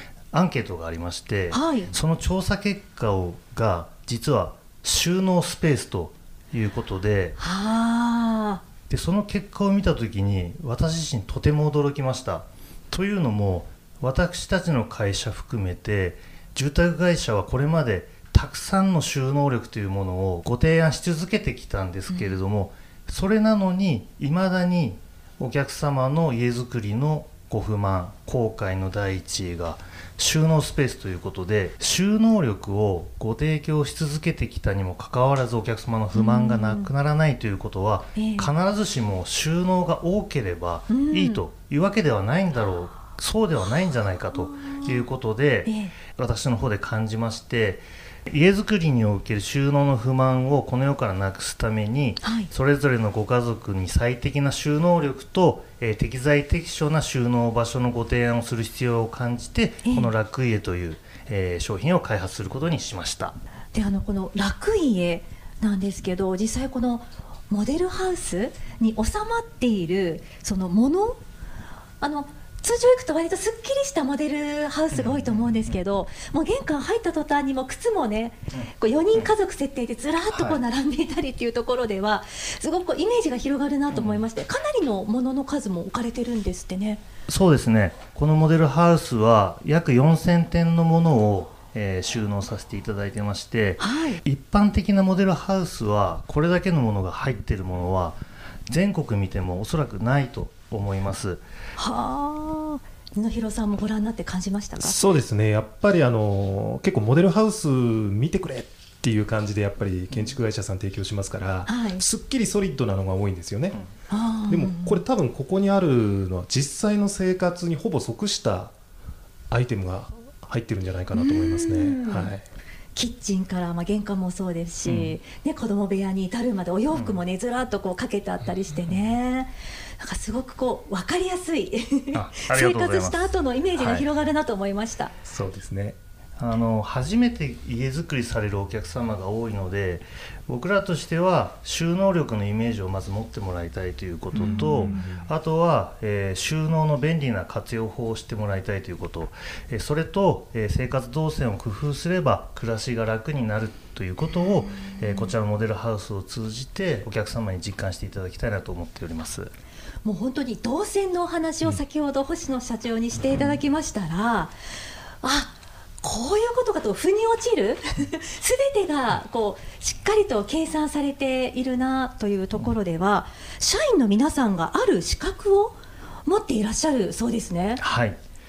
アンケートがありまして、はい。その調査結果をが実は収納スペースということではあ。でその結果を見た時に私自身とても驚きました。というのも私たちの会社含めて住宅会社はこれまでたくさんの収納力というものをご提案し続けてきたんですけれども、それなのにいまだにお客様の家づくりのご不満後悔の第一位が収納スペースということで収納力をご提供し続けてきたにもかかわらずお客様の不満がなくならないということはええ。必ずしも収納が多ければうんいいというわけではないんだろうそうではないんじゃないかということでええ。私の方で感じまして家づくりにおける収納の不満をこの世からなくすために、はい。それぞれのご家族に最適な収納力と、えー適材適所な収納場所のご提案をする必要を感じて、ええ。この楽家という、えー商品を開発することにしました。であのこの楽家なんですけど実際このモデルハウスに収まっているそのものあの通常行くと割とすっきりしたモデルハウスが多いと思うんですけど、もう玄関入った途端にもう靴もね、こう4人家族設定でずらっとこう並んでいたりっていうところでは、すごくこうイメージが広がるなと思いまして、かなりのものの数も置かれてるんですってね。そうですね。このモデルハウスは約4000点のものを、えー収納させていただいてまして、はい。一般的なモデルハウスはこれだけのものが入っているものは全国見てもおそらくないと思います。はあ、野広さんもご覧になって感じましたか？そうですね。やっぱりあの結構モデルハウス見てくれっていう感じでやっぱり建築会社さん提供しますから、はい。すっきりソリッドなのが多いんですよね、あーでもこれ多分ここにあるのは実際の生活にほぼ即したアイテムが入ってるんじゃないかなと思いますうん。ね。はいキッチンから、まあ、玄関もそうですし、ね、子供部屋に至るまでお洋服もね、ずらっとこうかけてあったりしてね、なんかすごくこう分かりやすい。生活した後のイメージが広がるなと思いました。そうですねあの初めて家づくりされるお客様が多いので僕らとしては収納力のイメージをまず持ってもらいたいということとあとは、えー収納の便利な活用法を知ってもらいたいということ、えーそれと、えー生活動線を工夫すれば暮らしが楽になるということを、えーこちらのモデルハウスを通じてお客様に実感していただきたいなと思っております。もう本当に動線のお話を先ほど星野社長にしていただきましたら、あこういうことかと腑に落ちる？すべてがこうしっかりと計算されているなというところでは社員の皆さんがある資格を持っていらっしゃるそうですね。はい。